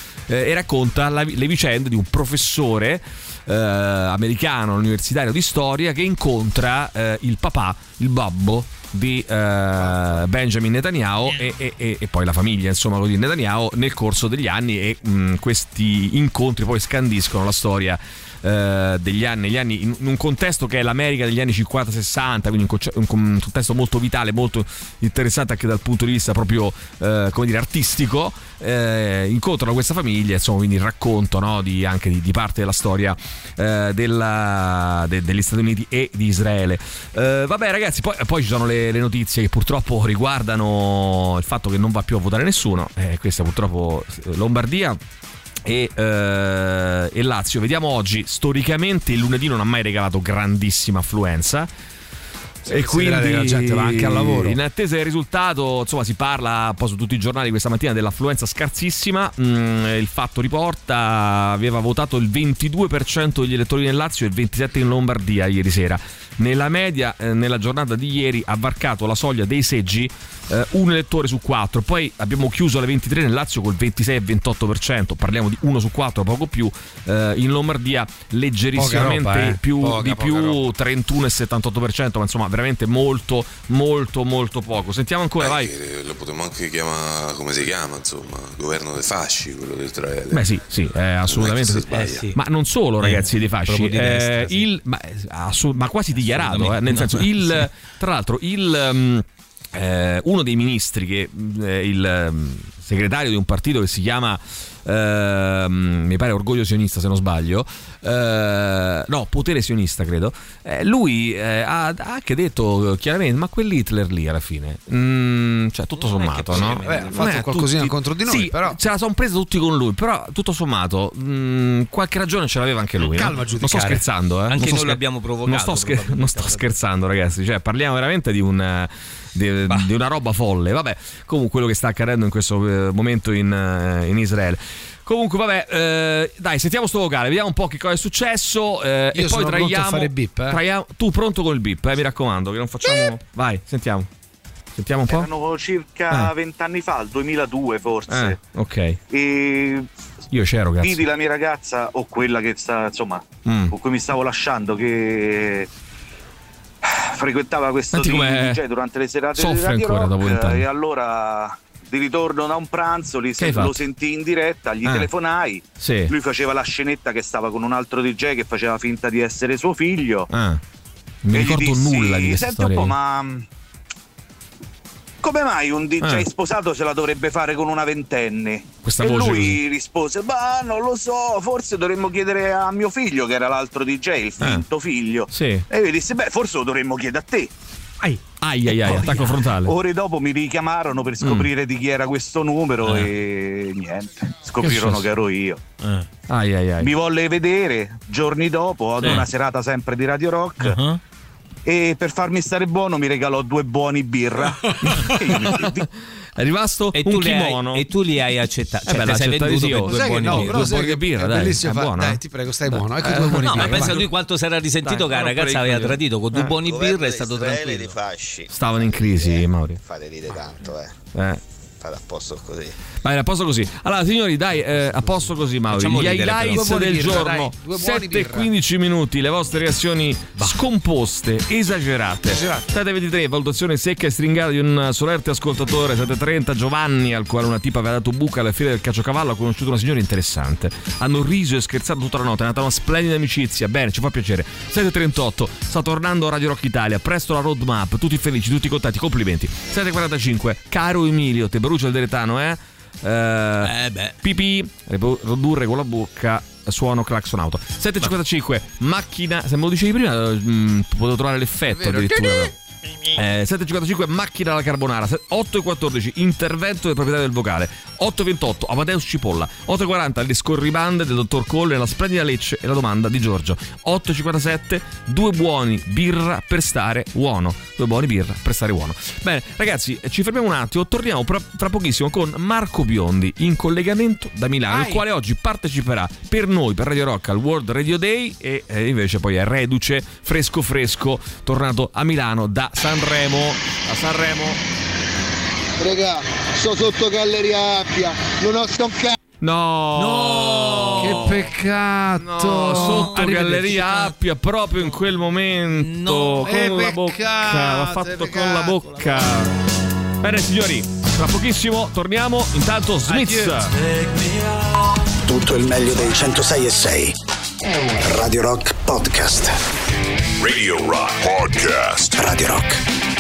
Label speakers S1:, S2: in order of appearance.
S1: eh, e racconta la vi- le vicende di un professore eh, americano, universitario di storia, che incontra eh, il papà, il babbo di eh, Benjamin Netanyahu e, e- e- e poi la famiglia insomma così Netanyahu nel corso degli anni e mh, questi incontri poi scandiscono la storia eh, degli anni, gli anni in in un contesto che è l'America degli anni 50-60 quindi un, conce- un con- un contesto molto vitale molto interessante anche dal punto di vista proprio eh, come dire artistico eh, incontrano questa famiglia insomma quindi il racconto no, di- anche di, di parte della storia eh, della- de- degli Stati Uniti e di Israele Eh, vabbè ragazzi poi, poi ci sono le, le notizie che purtroppo riguardano il fatto che non va più a votare nessuno Eh, questa purtroppo eh, Lombardia e, eh, e Lazio vediamo oggi storicamente il lunedì non ha mai regalato grandissima affluenza e
S2: considerare
S1: quindi
S2: che la gente va anche al lavoro.
S1: In attesa del risultato, insomma, si parla un po' su tutti i giornali questa mattina dell'affluenza scarsissima. Mm, il fatto riporta aveva votato il 22% degli elettori nel Lazio e il 27% in Lombardia ieri sera. Nella media, eh, nella giornata di ieri, ha varcato la soglia dei seggi eh, un elettore su quattro. Poi abbiamo chiuso alle 23 nel Lazio col 26 e 28%, parliamo di 1 su 4, poco più. Eh, in Lombardia leggerissimamente
S2: Poca roba, eh.
S1: più,
S2: Poca,
S1: di
S2: poca
S1: più
S2: roba.
S1: 31,78%, ma insomma veramente molto, molto, molto poco. Sentiamo ancora, vai.
S3: Eh, Lo potremmo anche chiamare, come si chiama, insomma, governo dei fasci, quello dell'Israele.
S1: Beh sì, sì, eh, assolutamente.
S3: Non è che si sbaglia. Eh, sì.
S1: Ma non solo ragazzi dei fasci,
S3: proprio di destra,
S1: eh, il- ma, assu- ma quasi dichiarato, eh, nel
S3: Assolutamente.
S1: senso, il, tra l'altro il, mm, eh, uno dei ministri, che, mm, eh, il mm, segretario di un partito che si chiama... ehm, mi pare orgoglio sionista se non sbaglio eh, no potere sionista credo Eh, lui eh, ha, ha anche detto chiaramente ma quell'Hitler lì alla fine mm, cioè tutto sommato no?
S2: Beh, ha
S1: Non è
S2: fatto
S1: a
S2: qualcosina
S1: tutti-
S2: contro di noi,
S1: Sì,
S2: però.
S1: ce la sono presa tutti con lui, però tutto sommato mh, qualche ragione ce l'aveva anche lui. no?
S4: Calma a
S1: Non sto
S4: giudicare.
S1: scherzando, eh.
S4: Anche
S1: Non sto
S4: noi l'abbiamo provocato,
S1: Non sto, scher-
S4: probabilmente.
S1: non sto scherzando, ragazzi. Cioè, parliamo veramente di un. Di, di una roba folle, vabbè. Comunque, quello che sta accadendo in questo eh, momento in, eh, in Israele. Comunque, vabbè, eh, dai, sentiamo sto vocale, vediamo un po' che cosa è successo.
S2: Io
S1: eh, e poi
S2: sono pronto a
S1: traiamo,
S2: fare bip, eh.
S1: traiamo- Tu pronto col bip, eh, mi raccomando, che non facciamo. Vai, sentiamo. Sentiamo un po'.
S5: Erano circa
S1: Eh.
S5: vent'anni fa, il 2002
S1: Eh,
S5: forse.
S1: ok.
S5: E
S1: Io c'ero, grazie.
S5: vidi la mia ragazza o quella che sta, insomma,
S1: Mm.
S5: con cui mi stavo lasciando che eh, frequentava questo
S1: Senti com'è-
S5: DJ durante le serate
S1: soffre
S5: di Radio
S1: ancora
S5: Rock,
S1: dopo vent'anni.
S5: e allora di ritorno da un pranzo lì,
S1: Che hai
S5: lo
S1: fatto?
S5: sentii in diretta, gli
S1: Ah.
S5: telefonai,
S1: Sì.
S5: lui faceva la scenetta che stava con un altro DJ che faceva finta di essere suo figlio
S1: Ah, non mi
S5: e gli
S1: ricordo
S5: dissi,
S1: nulla di questa
S5: "Senti
S1: storia.
S5: un po', ma mm, come mai un DJ
S1: Eh.
S5: sposato se la dovrebbe fare con una ventenne?
S1: Questa
S5: e
S1: voce
S5: lui
S1: così.
S5: rispose: Ma non lo so, forse dovremmo chiedere a
S1: Ah.
S5: mio figlio, che era l'altro DJ, il finto figlio.
S1: Sì.
S5: E io gli dissi: Beh, forse lo dovremmo chiedere a te.
S2: Ai.
S1: Ai ai ai, attacco frontale.
S5: Ore dopo mi richiamarono per
S1: Mm.
S5: scoprire di chi era questo numero e niente, scoprirono
S1: Eh. Che
S5: che ero io.
S1: Ai ai ai.
S5: Mi volle vedere giorni dopo ad
S1: Sì.
S5: una serata sempre di Radio Rock. E per farmi stare buono mi regalò due buoni birra.
S1: È rimasto
S4: e
S5: un
S4: tu li hai-
S5: kimono.
S4: e tu li hai accettati.
S5: Eh
S4: Cioè,
S5: beh,
S4: te sei
S5: l'accettavi
S4: venduto
S5: io.
S4: per due
S5: Sai che
S4: buoni
S5: no,
S4: birra.
S5: però sai che è bellissimo fa-
S4: eh.
S5: dai,
S2: ti prego, stai
S5: buono, ecco
S2: due buoni
S4: No, ma
S2: birra,
S4: pensa
S2: vai.
S4: lui quanto sarà risentito
S2: Dai,
S4: che la
S2: non
S4: ragazza
S2: rompere i
S4: aveva
S2: coglioni.
S4: tradito con due
S2: Eh.
S4: buoni
S2: Governo
S4: birra è stato tranquillo.
S1: Stavano in
S5: Eh.
S1: crisi, Mauri.
S6: Fate ride tanto, eh.
S1: Eh.
S6: Fate a posto così.
S1: Vai, a posto così. Allora, signori, dai, eh, a posto così, Mauri.
S6: Facciamo
S1: Gli
S6: ridere, però.
S1: highlights
S6: Due buoni
S1: del
S6: birra,
S1: giorno.
S6: dai,
S2: due buoni
S1: 7 e 15 minuti, le vostre reazioni scomposte, esagerate.
S2: Esagerate.
S1: 723, valutazione secca e stringata di un solerte ascoltatore. 730, Giovanni, al quale una tipa aveva dato buca alla fiera del caciocavallo, ha conosciuto una signora interessante. Hanno riso e scherzato tutta la notte, è nata una splendida amicizia. Bene, ci fa piacere. 738, sta tornando a Radio Rock Italia. Presto la roadmap, tutti felici, tutti contenti, complimenti. 745, caro Emilio, te brucia il deretano, eh? Eh, pipì, ripo- ridurre con la bocca suono clacson auto 755 macchina se me lo dicevi prima mm, potevo trovare l'effetto
S2: È vero.
S1: addirittura Eh, 755 macchina alla carbonara 814 intervento del proprietario del vocale 828 Amadeus Cipolla 840 le scorribande del dottor Colle la splendida Lecce e la domanda di Giorgio 857 due buoni birra per stare buono due buoni birra per stare buono bene ragazzi eh, ci fermiamo un attimo torniamo fra, fra pochissimo con Marco Biondi in collegamento da Milano il
S2: Vai.
S1: quale quale oggi parteciperà per noi, per Radio Rock, al World Radio Day e eh, invece poi è reduce, fresco fresco, tornato a Milano da Sanremo. Da Sanremo.
S7: Regà, sto sotto Galleria Appia, non ho sto un cazzo.
S1: No!
S2: Che peccato!
S1: No, sotto
S2: Arrivederci.
S1: Galleria Appia proprio in quel momento con
S2: Eh,
S1: la
S2: peccato,
S1: bocca, l'ha fatto con la bocca. Bene signori, tra pochissimo torniamo, intanto Smith.
S8: Tutto il meglio dei 106 e 6. Radio Rock Podcast.
S9: Radio Rock Podcast.
S8: Radio Rock.